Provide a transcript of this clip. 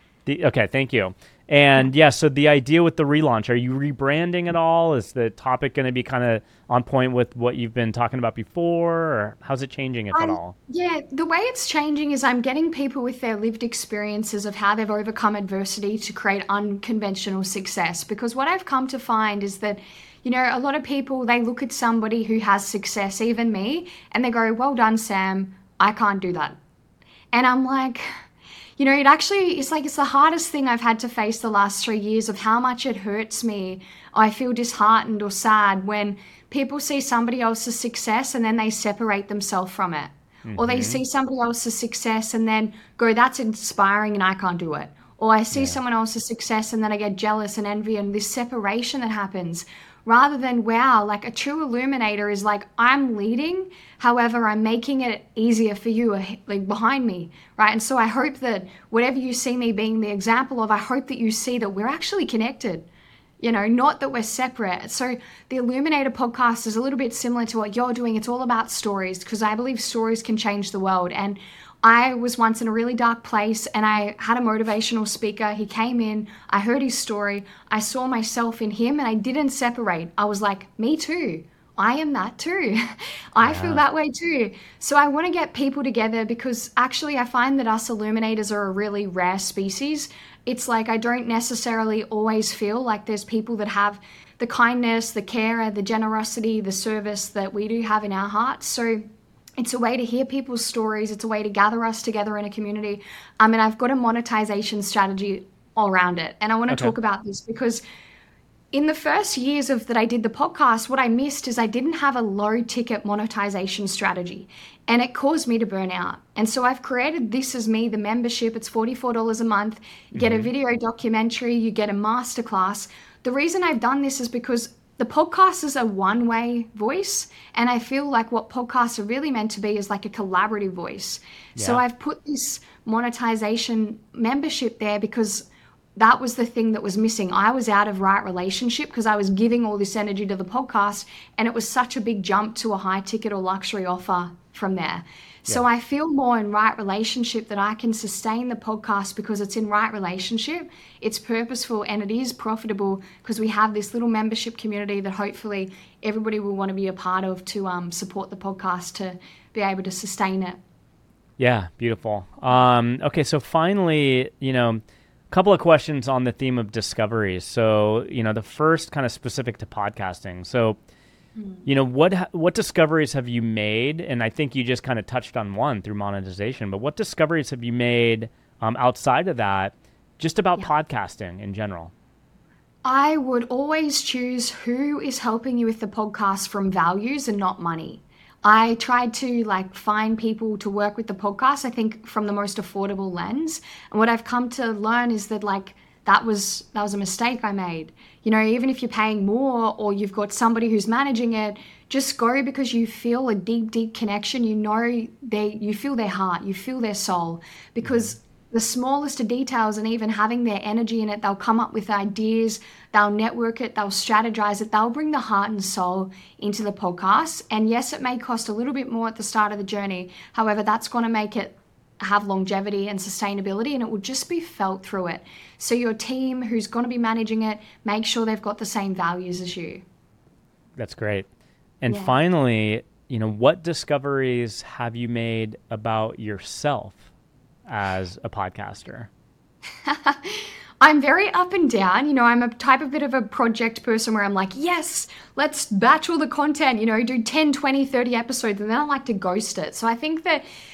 The, okay, thank you. And yeah, so the idea with the relaunch, are you rebranding at all? Is the topic going to be kind of on point with what you've been talking about before, or how's it changing, if um, at all? Yeah, the way it's changing is I'm getting people with their lived experiences of how they've overcome adversity to create unconventional success. Because what I've come to find is that you know, a lot of people, they look at somebody who has success, even me, and they go, Well done, Sam. I can't do that. And I'm like, you know, it actually is like it's the hardest thing I've had to face the last three years of how much it hurts me. I feel disheartened or sad when people see somebody else's success and then they separate themselves from it. Mm-hmm. Or they mm-hmm. see somebody else's success and then go, that's inspiring and I can't do it. Or I see yeah. someone else's success and then I get jealous and envy and this separation that happens rather than wow like a true illuminator is like i'm leading however i'm making it easier for you like behind me right? And so i hope that whatever you see me being the example of i hope that you see that we're actually connected you know not that we're separate. So the illuminator podcast is a little bit similar to what you're doing. It's all about stories because i believe stories can change the world. And I was once in a really dark place and I had a motivational speaker. He came in, I heard his story, I saw myself in him, and I didn't separate. I was like, me too. I am that too. I yeah. feel that way too. So I want to get people together because actually I find that us illuminators are a really rare species. It's like I don't necessarily always feel like there's people that have the kindness, the care, the generosity, the service that we do have in our hearts. So it's a way to hear people's stories. It's a way to gather us together in a community. Um, and I've got a monetization strategy all around it. And I want to okay. talk about this because in the first years of that I did the podcast, what I missed is I didn't have a low ticket monetization strategy. And it caused me to burn out. And so I've created This Is Me, the membership. It's $44 a month. You get mm-hmm. a video documentary, you get a masterclass. The reason I've done this is because the podcast is a one way voice. And I feel like what podcasts are really meant to be is like a collaborative voice. Yeah. So I've put this monetization membership there because that was the thing that was missing. I was out of right relationship because I was giving all this energy to the podcast, and it was such a big jump to a high ticket or luxury offer from there. So I feel more in right relationship that I can sustain the podcast because it's in right relationship, it's purposeful, and it is profitable because we have this little membership community that hopefully everybody will want to be a part of to um, support the podcast to be able to sustain it. Yeah, beautiful. Um, okay, so finally, you know, a couple of questions on the theme of discoveries. So, you know, the first kind of specific to podcasting. So. You know what what discoveries have you made? And I think you just kind of touched on one through monetization. But what discoveries have you made um, outside of that, just about yeah. podcasting in general? I would always choose who is helping you with the podcast from values and not money. I tried to like find people to work with the podcast, I think from the most affordable lens. And what I've come to learn is that like that was that was a mistake I made. You know, even if you're paying more or you've got somebody who's managing it, just go because you feel a deep, deep connection. You know they you feel their heart, you feel their soul. Because mm-hmm. the smallest of details and even having their energy in it, they'll come up with ideas, they'll network it, they'll strategize it, they'll bring the heart and soul into the podcast. And yes, it may cost a little bit more at the start of the journey. However, that's going to make it have longevity and sustainability and it will just be felt through it. So your team who's going to be managing it, make sure they've got the same values as you. That's great. And yeah. finally, you know, what discoveries have you made about yourself as a podcaster? I'm very up and down. You know, I'm a type of bit of a project person where I'm like, yes, let's batch all the content, you know, do 10, 20, 30 episodes, and then I like to ghost it. So I think that,